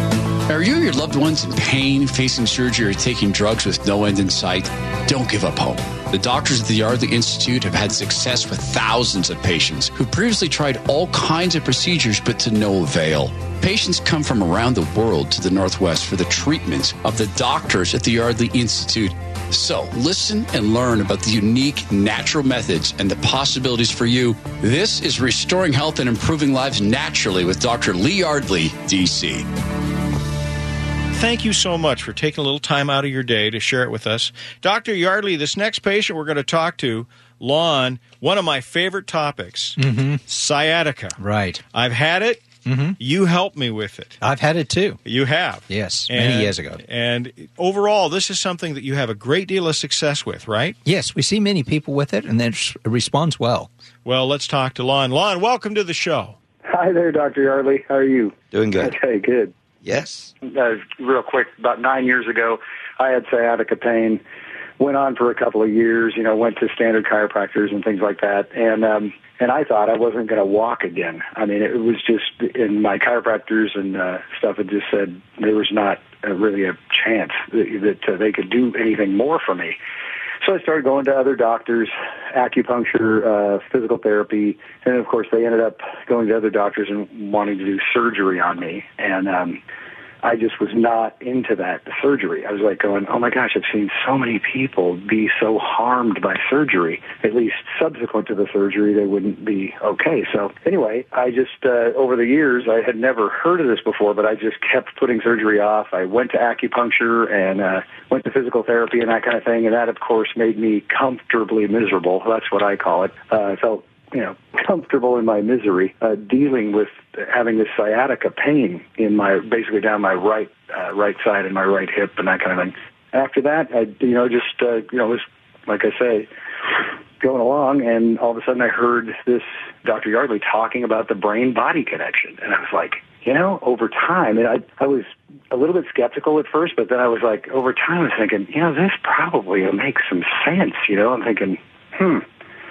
Are you or your loved ones in pain, facing surgery, or taking drugs with no end in sight? Don't give up hope. The doctors at the Yardley Institute have had success with thousands of patients who previously tried all kinds of procedures but to no avail. Patients come from around the world to the Northwest for the treatment of the doctors at the Yardley Institute. So listen and learn about the unique natural methods and the possibilities for you. This is Restoring Health and Improving Lives Naturally with Dr. Lee Yardley, DC. Thank you so much for taking a little time out of your day to share it with us. Dr. Yardley, this next patient we're going to talk to, Lon, one of my favorite topics, Mm-hmm. sciatica. Right. I've had it. Mm-hmm. You helped me with it. I've had it too. You have. Yes, many years ago. And overall, this is something that you have a great deal of success with, right? Yes, we see many people with it, and then it responds well. Well, let's talk to Lon. Lon, welcome to the show. Hi there, Dr. Yardley. How are you? Doing good. Okay, good. Yes. Uh, real quick, about nine years ago, I had sciatica pain. Went on for a couple of years. You know, went to standard chiropractors and things like that, and um, and I thought I wasn't going to walk again. I mean, it was just in my chiropractors and uh, stuff had just said there was not uh, really a chance that, that uh, they could do anything more for me. So I started going to other doctors, acupuncture, uh, physical therapy, and of course they ended up going to other doctors and wanting to do surgery on me. And um, I just was not into that surgery. I was like going, oh my gosh, I've seen so many people be so harmed by surgery. At least subsequent to the surgery, they wouldn't be okay. So anyway, I just uh, over the years I had never heard of this before, but I just kept putting surgery off. I went to acupuncture and uh, went to physical therapy and that kind of thing, and that of course made me comfortably miserable. That's what I call it. Uh, I felt you know, comfortable in my misery, uh, dealing with having this sciatica pain in my, basically down my right, uh, right side and my right hip and that kind of thing. After that, I, you know, just, uh, you know, was, like I say, going along and all of a sudden I heard this Dr. Yardley talking about the brain body connection. And I was like, you know, over time, and I, I was a little bit skeptical at first, but then I was like, over time, I was thinking, you know, this probably makes some sense. You know, I'm thinking, hmm.